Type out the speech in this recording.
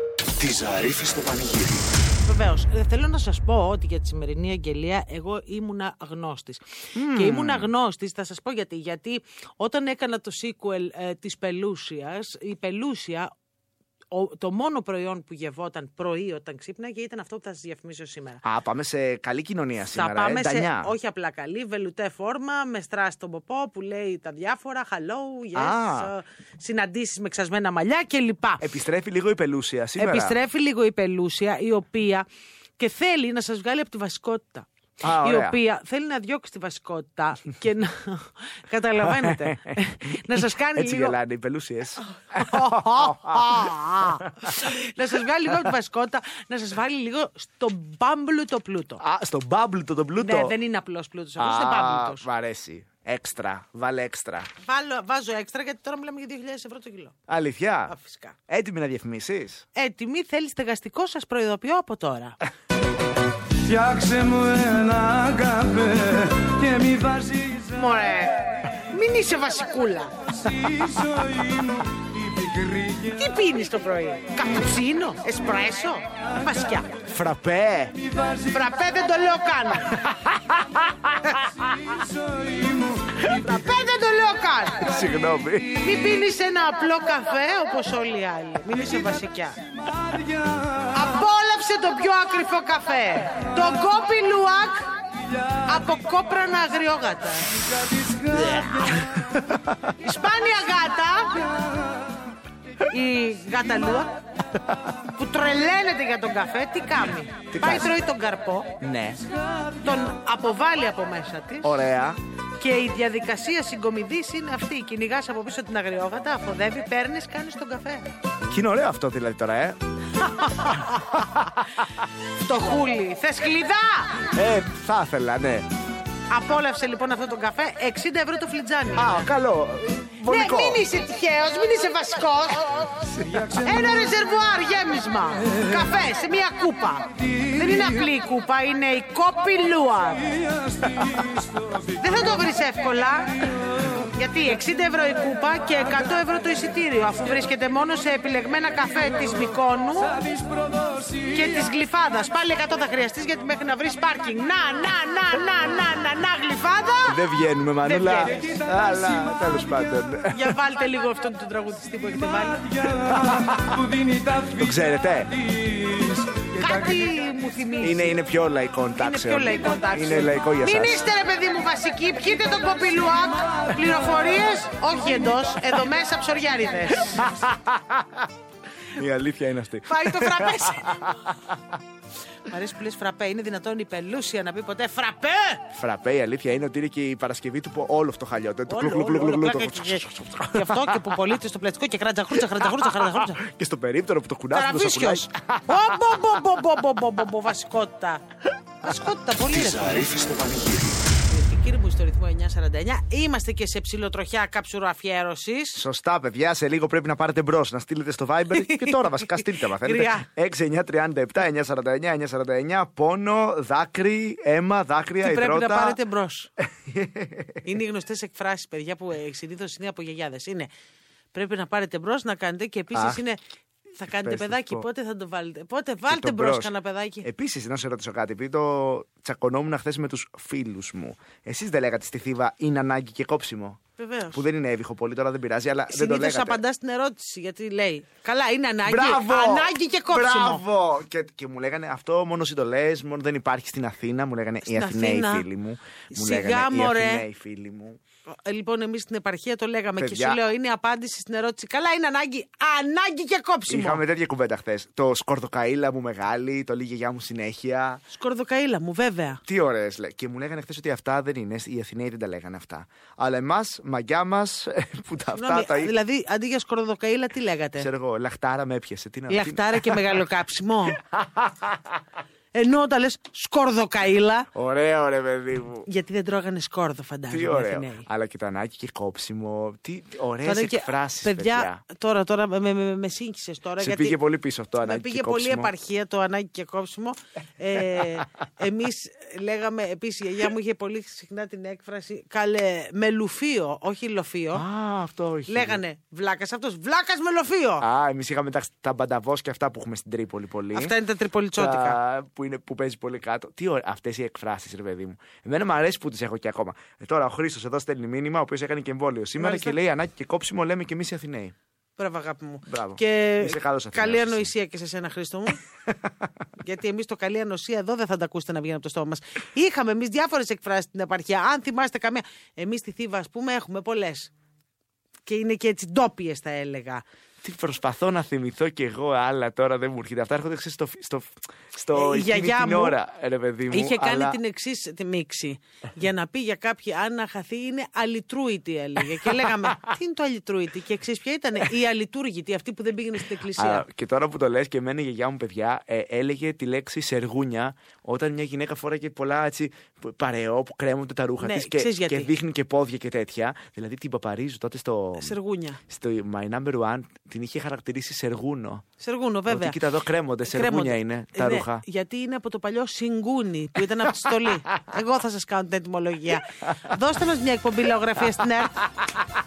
Τη Ζαρίφη στο πανηγύρι. Βεβαίω. Ε, Θέλω να σα πω ότι για τη σημερινή αγγελία εγώ ήμουνα γνώστη. Και ήμουνα γνώστη, θα σα πω γιατί. Γιατί όταν έκανα το sequel ε, τη Πελούσια, η Πελούσια. ο- το μόνο προϊόν που γευόταν πρωί όταν ξύπναγε ήταν αυτό που θα σα διαφημίσω σήμερα. Α, πάμε σε καλή κοινωνία σήμερα. θα πάμε ε, σε ντανιά. όχι απλά καλή, βελουτέ φόρμα, με στρά στον ποπό που λέει τα διάφορα, hello, yes, Α. Ε, συναντήσει με ξασμένα μαλλιά κλπ. Επιστρέφει λίγο η πελούσια σήμερα. Επιστρέφει λίγο η πελούσια, η οποία και θέλει να σα βγάλει από τη βασικότητα. Α, η ωραία. οποία θέλει να διώξει τη βασικότητα και να. Καταλαβαίνετε. να σα κάνει Έτσι λίγο. γελάνε οι πελούσιες. να σα βγάλει λίγο από τη βασικότητα, να σα βάλει λίγο στον πάμπλουτο πλούτο. Α, στον μπάμπλουτο τον πλούτο. Ναι, δεν είναι απλό πλούτο. Αυτό είναι Α, πάμπλουτο. μ' αρέσει. Έξτρα. Βάλε έξτρα. Βάζω έξτρα γιατί τώρα μιλάμε για 2.000 ευρώ το κιλό. Α, Αλήθεια. φυσικά. Έτοιμη να διαφημίσεις. Έτοιμοι, θέλει Ε, στεγαστικό, σα προειδοποιώ από τώρα. Φτιάξε μου ένα καφέ και μη βάζεις Μωρέ, μην είσαι βασικούλα. η ζωή μου την πικρή και Τι πίνει το πρωί, Καπουτσίνο, Εσπρέσο, Πασιά. Φραπέ. Φραπέ δεν το λέω καν. Φραπέ δεν το λέω καν. Συγγνώμη. Μην πίνει ένα απλό καφέ όπω όλοι οι άλλοι. Μην είσαι βασικιά. Απόλαυσε το πιο άκρυφο καφέ. Το κόπι λουάκ από κόπρανα αγριόγατα. Η σπάνια γάτα. Η γάτα λουάκ που τρελαίνεται για τον καφέ, τι κάνει. Τι Πάει κάνει? τρώει τον καρπό, Ναι. τον αποβάλλει από μέσα της. Ωραία. Και η διαδικασία συγκομιδή είναι αυτή. Κυνηγά από πίσω την αγριόγατα, αφοδεύει, παίρνει, κάνει τον καφέ. Και είναι ωραίο αυτό δηλαδή τώρα, ε. Φτωχούλη, θε κλειδά! Ε, θα ήθελα, ναι. Απόλαυσε λοιπόν αυτό τον καφέ, 60 ευρώ το φλιτζάνι. Α, καλό. Βολικό. Ναι, μην είσαι τυχαίο, μην είσαι βασικό. Ένα ρεζερβουάρ γέμισμα. Καφέ σε μία κούπα. Δεν είναι απλή η κούπα, είναι η κόπη λούα. Δεν θα το βρει εύκολα. Γιατί 60 ευρώ η κούπα και 100 ευρώ το εισιτήριο, αφού βρίσκεται μόνο σε επιλεγμένα καφέ τη Μικόνου και τη Γλυφάδα. Πάλι 100 θα χρειαστεί γιατί μέχρι να βρει πάρκινγκ. Να, να, να, να, να, να, να, Γλυφάδα. Δεν βγαίνουμε, Μανούλα. Δεν βγαίνεις. Αλλά τέλο πάντων. Για βάλτε λίγο αυτόν τον τραγουδιστή που έχετε βάλει. που δίνει τα Το ξέρετε. Κάτι μου θυμίζει. Είναι, είναι πιο λαϊκό Είναι τάξεων. πιο λαϊκό εντάξει. Είναι λαϊκό για Μην σας. είστε ρε παιδί μου βασικοί, πιείτε τον κοπηλουάκ. Πληροφορίε, όχι εντό, εδώ μέσα ψωριάριδε. Η αλήθεια είναι αυτή. Πάει το φραπέ. Μ' αρέσει που λε φραπέ. Είναι δυνατόν η πελούσια να πει ποτέ φραπέ. Φραπέ, η αλήθεια είναι ότι είναι και η Παρασκευή του πο- όλο αυτό χαλιό. Το Όλο, κλου- κλου- όλο, κλου- όλο, κλου- πλάκα το- και- και- Γι' αυτό και που πωλείται στο πλαστικό και χράτσα χρούτσα, χράτσα χρούτσα, χράτσα χρούτσα. Και στο περίπτερο που το κουνάς που το Καραβίσιο. σακουλάκι. Βασικότητα. Βασικότητα, πολύ Τη ρε. Ε, Ζαρίφη στο πανηγύρι. Κύριε μου, στο ρυθμό 949 είμαστε και σε ψηλοτροχιά κάψουρο αφιέρωση. Σωστά, παιδιά. Σε λίγο πρέπει να πάρετε μπρο, να στείλετε στο Viber. και τώρα βασικά στείλτε, μα Γριά. θέλετε. 6-9-37-949-949. Πόνο, δάκρυ, αίμα, δάκρυα, Τι πρέπει να υδρότα. πάρετε μπρο. είναι οι γνωστέ εκφράσει, παιδιά, που συνήθω είναι από γιαγιάδε. Είναι πρέπει να πάρετε μπρο να κάνετε και Αχ, επίση είναι. Θα κάνετε πες, θα παιδάκι, πω. πότε θα το βάλετε. Πότε βάλτε μπρο κανένα Ε, παιδάκι. Επίση, να σε ρωτήσω κάτι, επειδή το τσακωνόμουν χθε με του φίλου μου. Εσεί δεν λέγατε στη θύβα είναι ανάγκη και κόψιμο. Βεβαίω. Που δεν είναι έβυχο πολύ, τώρα δεν πειράζει, αλλά δεν το Συνήθω λέγατε. απαντά στην ερώτηση γιατί λέει. Καλά, είναι ανάγκη. Μπράβο! Ανάγκη και κόψιμο. Μπράβο! Και, και μου λέγανε αυτό μόνο εσύ το λε, μόνο δεν υπάρχει στην Αθήνα. Μου λέγανε Στην οι Αθηναίοι Αθήνα. φίλοι μου. Μου Σιγά, λέγανε μωρέ. οι Αθηναίοι φίλοι μου. Ε, Λοιπόν, εμεί στην επαρχία το λέγαμε Παιδιά. και σου λέω είναι απάντηση στην ερώτηση. Καλά, είναι ανάγκη. Ανάγκη και κόψιμο. Είχαμε τέτοια κουβέντα χθε. Το σκορδοκαίλα μου μεγάλη, το λίγη γεια μου συνέχεια. Σκορδοκαίλα μου, βέβαια. Τι ωραίε λέει. Και μου λέγανε χθε ότι αυτά δεν είναι. Οι Αθηναίοι δεν τα λέγανε αυτά. Αλλά εμά, μαγιά μα, που τα αυτά Συγγνώμη, τα είχε. δηλαδή, αντί για σκορδοκαίλα, τι λέγατε. Ξέρω εγώ, λαχτάρα με έπιασε. Τι να τι να- Λαχτάρα και μεγαλοκάψιμο. Ενώ όταν λε σκορδοκαίλα. Ωραίο ρε παιδί μου. Γιατί δεν τρώγανε σκόρδο, φαντάζομαι. Τι οι ωραίο. Αθηναίοι. Αλλά και το ανάκι και κόψιμο. Τι ωραίε Τώρα και- εκφράσει. Παιδιά, Παιδιά, τώρα, τώρα με, με, με, με σύγχυσες τώρα. Σε γιατί πήγε πολύ πίσω αυτό το με ανάκι. πήγε και πολύ κόψιμο. επαρχία το ανάγκη και κόψιμο. Ε, εμείς λέγαμε, επίσης η γιαγιά μου είχε πολύ συχνά την έκφραση, καλέ με λουφείο, όχι λοφείο. Α, αυτό όχι. Λέγανε βλάκας αυτός, βλάκας με λοφείο. Α, εμεί είχαμε τα, τα μπανταβός και αυτά που έχουμε στην Τρίπολη πολύ. Αυτά είναι τα τριπολιτσότικα. Τα- που, είναι, που παίζει πολύ κάτω. Τι ωραία, αυτέ οι εκφράσει, ρε παιδί μου. Εμένα μου αρέσει που τι έχω και ακόμα. Ε, τώρα ο Χρήστο εδώ στέλνει μήνυμα, ο οποίο έκανε και εμβόλιο σήμερα Μάλιστα. και λέει Ανάκι και κόψιμο, λέμε και εμεί οι Αθηναίοι. Μπράβο, αγάπη μου. Μπράβο. Και Είσαι καλός Αθηναίος καλή εσύ. ανοησία και σε σένα, Χρήστο μου. Γιατί εμεί το καλή ανοησία εδώ δεν θα τα ακούσετε να βγαίνει από το στόμα μα. Είχαμε εμεί διάφορε εκφράσει στην επαρχία. Αν θυμάστε καμία. Εμεί στη Θήβα, α πούμε, έχουμε πολλέ. Και είναι και έτσι ντόπιε, θα έλεγα. Τι προσπαθώ να θυμηθώ κι εγώ, αλλά τώρα δεν μου έρχεται. Αυτά έρχονται ξέρεις, στο, στο, Ε, η στο εκείνη γιαγιά την μου ώρα, ρε παιδί μου. Είχε κάνει αλλά- την εξή τη μίξη. για να πει για κάποιοι, αν να χαθεί, είναι αλυτρούητη, έλεγε. Και λέγαμε, τι είναι το αλυτρούητη. Και ξέρει ποια ήταν η αλυτούργητη, αυτή που δεν πήγαινε στην εκκλησία. Α, και τώρα που το λες και εμένα η γιαγιά μου παιδιά ε, έλεγε τη λέξη σεργούνια όταν μια γυναίκα φόραγε πολλά έτσι π- παρεό που κρέμονται τα ρούχα Ναι, της ξέρεις και, γιατί. και δείχνει και πόδια και τέτοια. Δηλαδή την παπαρίζω τότε στο, Σεργούνια. στο My Number One την είχε χαρακτηρίσει σεργούνο. Σεργούνο, βέβαια. Ότι κοίτα εδώ κρέμονται, σεργούνια Κρέμονται. είναι τα Ναι, ρούχα. Γιατί είναι από το παλιό συγκούνι που ήταν από τη στολή. Εγώ θα σα κάνω την ετοιμολογία. Δώστε μα μια εκπομπή λαογραφία στην ΕΡΤ.